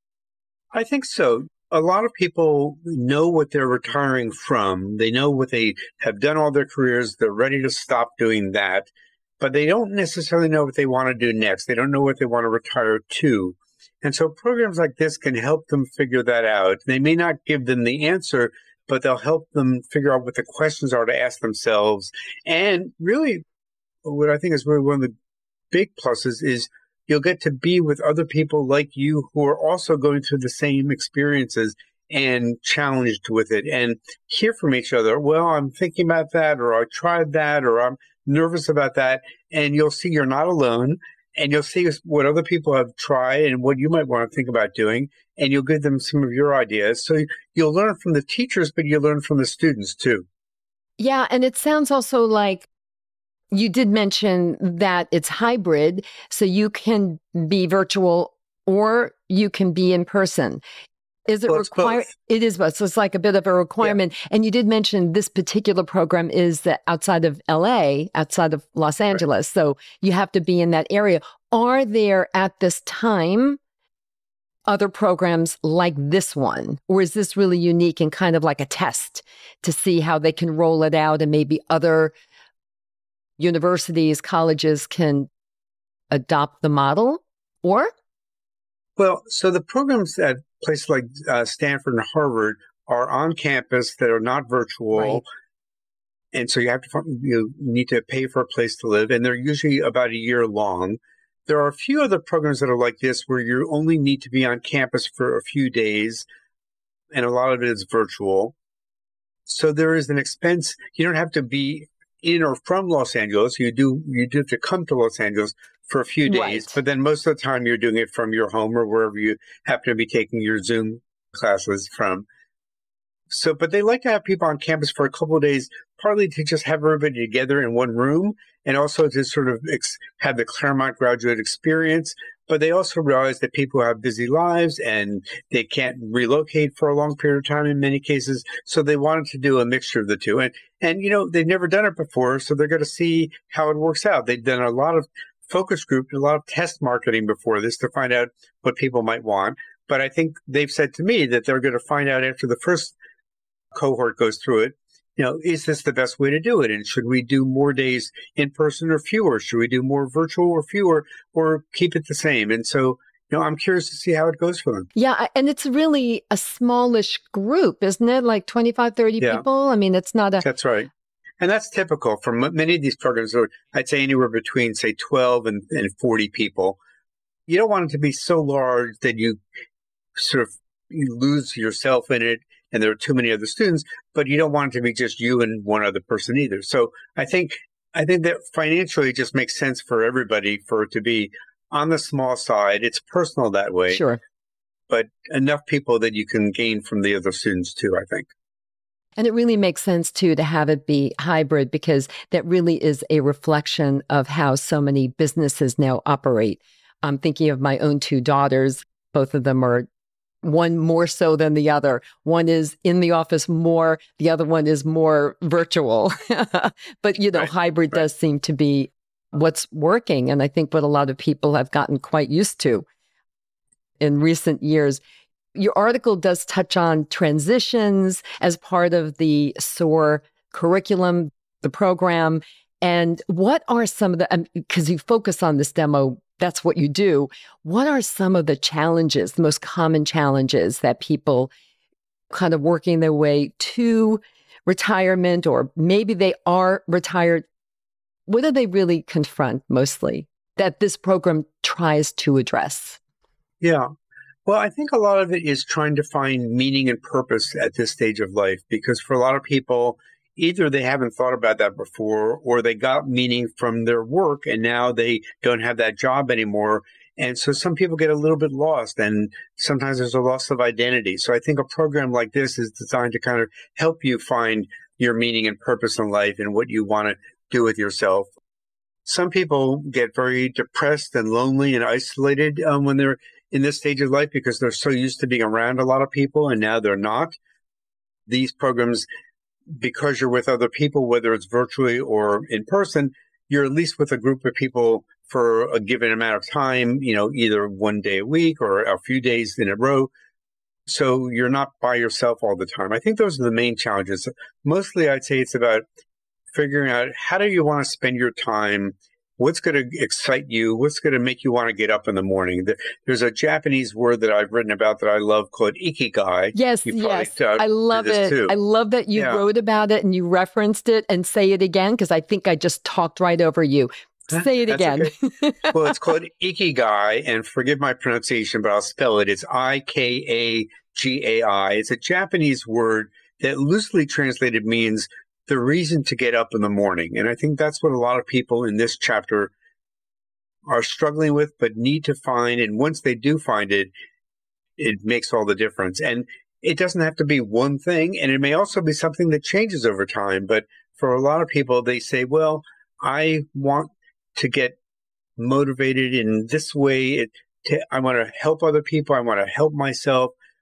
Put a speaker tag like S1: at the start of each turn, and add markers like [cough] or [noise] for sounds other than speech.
S1: I think so. A lot of people know what they're retiring from. They know what they have done all their careers. They're ready to stop doing that, but they don't necessarily know what they want to do next. They don't know what they want to retire to. And so programs like this can help them figure that out. They may not give them the answer, but they'll help them figure out what the questions are to ask themselves. And really, what I think is really one of the big pluses is you'll get to be with other people like you who are also going through the same experiences and challenged with it and hear from each other. Well, I'm thinking about that, or I tried that, or I'm nervous about that. And you'll see you're not alone and you'll see what other people have tried and what you might want to think about doing and you'll give them some of your ideas. So you'll learn from the teachers but you'll learn from the students too.
S2: Yeah and it sounds also like you did mention that it's hybrid so you can be virtual or you can be in person is it
S1: well,
S2: required? It is both. So it's like a bit of a requirement. Yeah. And you did mention this particular program is that outside of LA, outside of Los Angeles. Right. So you have to be in that area. Are there at this time other programs like this one? Or is this really unique and kind of like a test to see how they can roll it out and maybe other universities, colleges can adopt the model? Or?
S1: Well, so the programs that places like uh, Stanford and Harvard are on campus that are not virtual. Right. And so you have to you need to pay for a place to live, and they're usually about a year long. There are a few other programs that are like this where you only need to be on campus for a few days, and a lot of it is virtual. So there is an expense. You don't have to be in or from Los Angeles. You do you do have to come to Los Angeles for a few days, right. but then most of the time you're doing it from your home or wherever you happen to be taking your Zoom classes from. So, but they like to have people on campus for a couple of days, partly to just have everybody together in one room and also to sort of ex- have the Claremont graduate experience. But they also realize that people have busy lives and they can't relocate for a long period of time in many cases. So they wanted to do a mixture of the two. And, and, you know, they've never done it before. So they're going to see how it works out. They've done a lot of focus group, a lot of test marketing before this to find out what people might want. But I think they've said to me that they're going to find out after the first cohort goes through it, you know, is this the best way to do it? And should we do more days in person or fewer? Should we do more virtual or fewer or keep it the same? And so, you know, I'm curious to see how it goes for them.
S2: Yeah. And it's really a smallish group, isn't it? Like 25, 30 yeah. people. I mean, it's not a.
S1: That's right. And that's typical for many of these programs. I'd say anywhere between, say, 12 and, and 40 people. You don't want it to be so large that you sort of you lose yourself in it and there are too many other students, but you don't want it to be just you and one other person either. So I think I think that financially it just makes sense for everybody for it to be on the small side. It's personal that way.
S2: Sure.
S1: But enough people that you can gain from the other students too, I think.
S2: And it really makes sense too to have it be hybrid because that really is a reflection of how so many businesses now operate. I'm thinking of my own two daughters. Both of them are one more so than the other. One is in the office more, the other one is more virtual. [laughs] but, you know, right, hybrid right. does seem to be what's working. And I think what a lot of people have gotten quite used to in recent years your article does touch on transitions as part of the SOAR curriculum, the program. And what are some of the, um, because you focus on this demo, that's what you do. What are some of the challenges, the most common challenges that people kind of working their way to retirement, or maybe they are retired? What do they really confront mostly that this program tries to address?
S1: Yeah. Well, I think a lot of it is trying to find meaning and purpose at this stage of life because for a lot of people, either they haven't thought about that before or they got meaning from their work and now they don't have that job anymore. And so some people get a little bit lost and sometimes there's a loss of identity. So I think a program like this is designed to kind of help you find your meaning and purpose in life and what you want to do with yourself. Some people get very depressed and lonely and isolated um, when they're in this stage of life because they're so used to being around a lot of people and now they're not. These programs because you're with other people, whether it's virtually or in person, you're at least with a group of people for a given amount of time, you know, either one day a week or a few days in a row. So you're not by yourself all the time. I think those are the main challenges. Mostly, I'd say it's about figuring out how do you want to spend your time What's going to excite you? What's going to make you want to get up in the morning? There's a Japanese word that I've written about that I love called ikigai.
S2: Yes, yes. Uh, I love it. Too. I love that you yeah. wrote about it and you referenced it and say it again because I think I just talked right over you. Say it again.
S1: Okay. [laughs] well, it's called ikigai, and forgive my pronunciation, but I'll spell it. It's I K A G A I. It's a Japanese word that loosely translated means the reason to get up in the morning. And I think that's what a lot of people in this chapter are struggling with, but need to find. And once they do find it, it makes all the difference. And it doesn't have to be one thing. And it may also be something that changes over time. But for a lot of people, they say, well, I want to get motivated in this way. It, to, I want to help other people. I want to help myself.